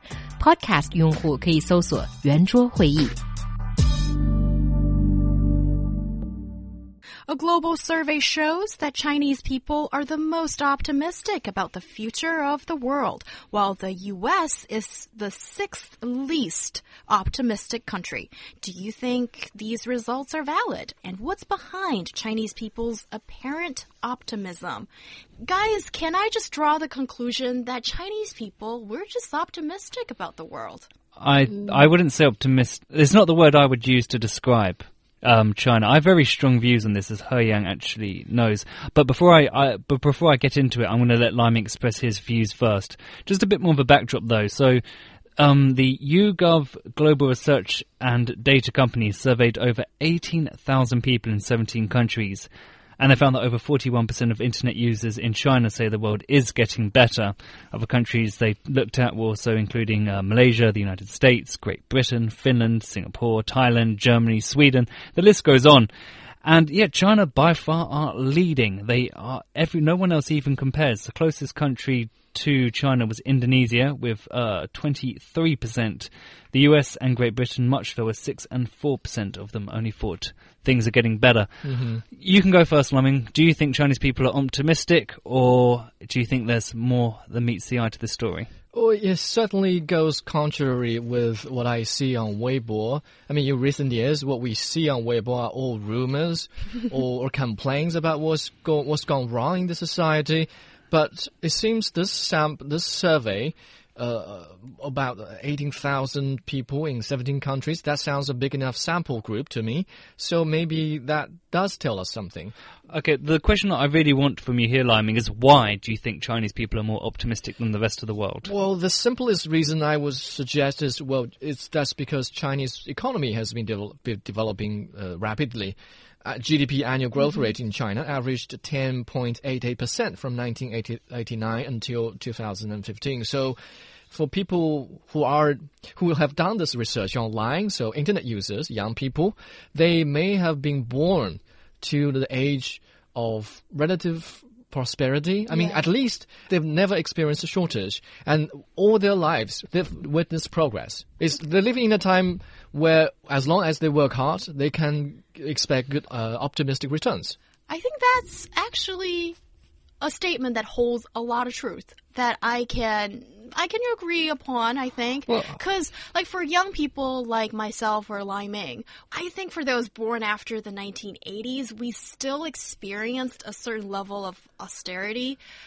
Podcast 用户可以搜索圆桌会议。A global survey shows that Chinese people are the most optimistic about the future of the world, while the US is the sixth least optimistic country. Do you think these results are valid? And what's behind Chinese people's apparent optimism? Guys, can I just draw the conclusion that Chinese people, we're just optimistic about the world? I I wouldn't say optimistic. It's not the word I would use to describe um, China. I have very strong views on this, as He Yang actually knows. But before I, I but before I get into it, I'm going to let Liming express his views first. Just a bit more of a backdrop, though. So. Um, the YouGov Global Research and Data Company surveyed over 18,000 people in 17 countries and they found that over 41% of internet users in China say the world is getting better. Other countries they looked at were also including uh, Malaysia, the United States, Great Britain, Finland, Singapore, Thailand, Germany, Sweden. The list goes on. And yet China by far are leading. They are every, no one else even compares. The closest country to China was Indonesia with uh, 23%. The US and Great Britain much lower, 6 and 4% of them only thought things are getting better. Mm-hmm. You can go first, Liming. Do you think Chinese people are optimistic or do you think there's more than meets the eye to this story? Well, it certainly goes contrary with what I see on Weibo. I mean, in recent years, what we see on Weibo are all rumors or, or, complaints about what's, go, what's gone wrong in the society. But it seems this this survey uh, about 18,000 people in 17 countries. That sounds a big enough sample group to me. So maybe that does tell us something. Okay, the question that I really want from you here, Liming, is why do you think Chinese people are more optimistic than the rest of the world? Well, the simplest reason I would suggest is well, it's that's because Chinese economy has been de developing uh, rapidly. Uh, GDP annual growth mm -hmm. rate in China averaged 10.88% from 1989 until 2015. So, for people who are who have done this research online, so internet users, young people, they may have been born to the age of relative prosperity. I mean, at least they've never experienced a shortage, and all their lives they've witnessed progress. It's, they're living in a time where, as long as they work hard, they can expect good, uh, optimistic returns. I think that's actually a statement that holds a lot of truth that I can I can agree upon, I think. Because, well, like, for young people like myself or Lai Ming, I think for those born after the 1980s, we still experienced a certain level of austerity.